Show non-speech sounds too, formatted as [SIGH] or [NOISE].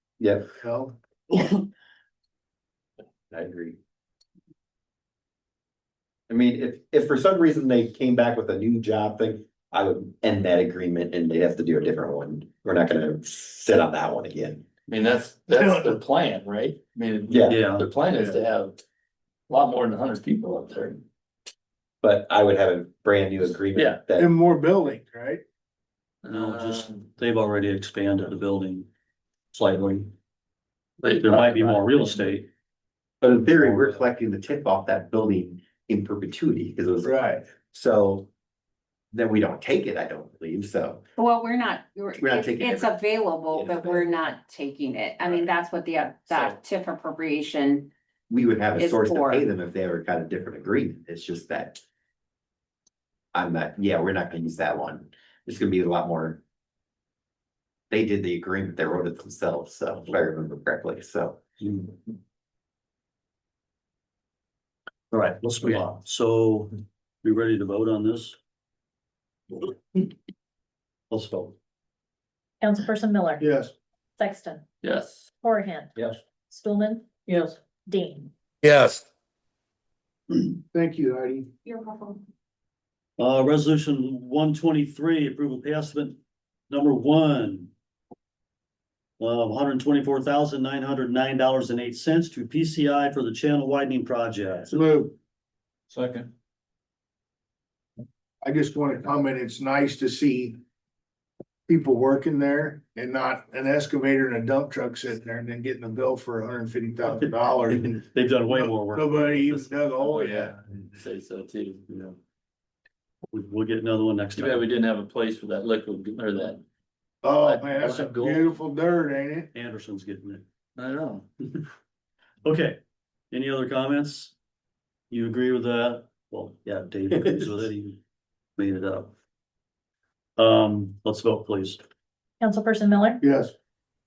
Yeah, you know? I agree. I mean, if, if for some reason they came back with a new job thing, I would end that agreement and they'd have to do a different one. We're not gonna sit on that one again. I mean, [LAUGHS] that's, that's the plan, right? I mean, Yeah, Yeah, the plan is to have a lot more than hundred people up there. but I would have a brand new Yeah. agreement And that, more buildings, right? No, just- Um, they've already expanded the building slightly. There might be more real estate. but in theory, we're collecting the tip off that building in perpetuity because it was. Right. So then we don't take it, I don't believe, so. Well, we're not, we're- We're not it's taking it's every- available, but we're not taking it. I mean, that's what the, uh, that TIF appropriation, we would have a It's source to for- pay them if they ever got a different agreement, it's just that. I'm not, yeah, we're not gonna use that one, it's gonna be a lot more. They did the agreement, they wrote it themselves, so if I remember correctly, so. All right, let's move on. So you ready to vote on this? Let's vote. Councilperson Miller. Yes. Sexton. Yes, Horahan. Yes. Stulman. Yes. Dean. Yes, Thank you, Heidi. you're welcome. Uh, resolution one twenty-three, approval pay estimate number one. Of one hundred twenty-four thousand nine hundred nine dollars and eight cents to PCI for the channel widening project. Lou, second. I just wanna comment, it's nice to see people working there and not an excavator and a dump truck sitting there and then getting a bill for hundred and fifty thousand dollars. [LAUGHS] They've done way more work. Nobody even dug a hole yet. Say so too, you know. We- We'll get another one next Too bad time. we didn't have a place for that liquid or that. Oh, man, that's some Black gold. beautiful dirt, ain't it? Anderson's getting it. I don't know. Okay, any other comments? You agree with that? Well, yeah, Dave agrees with it. He made it up. Um, let's vote, please. Councilperson Miller. Yes.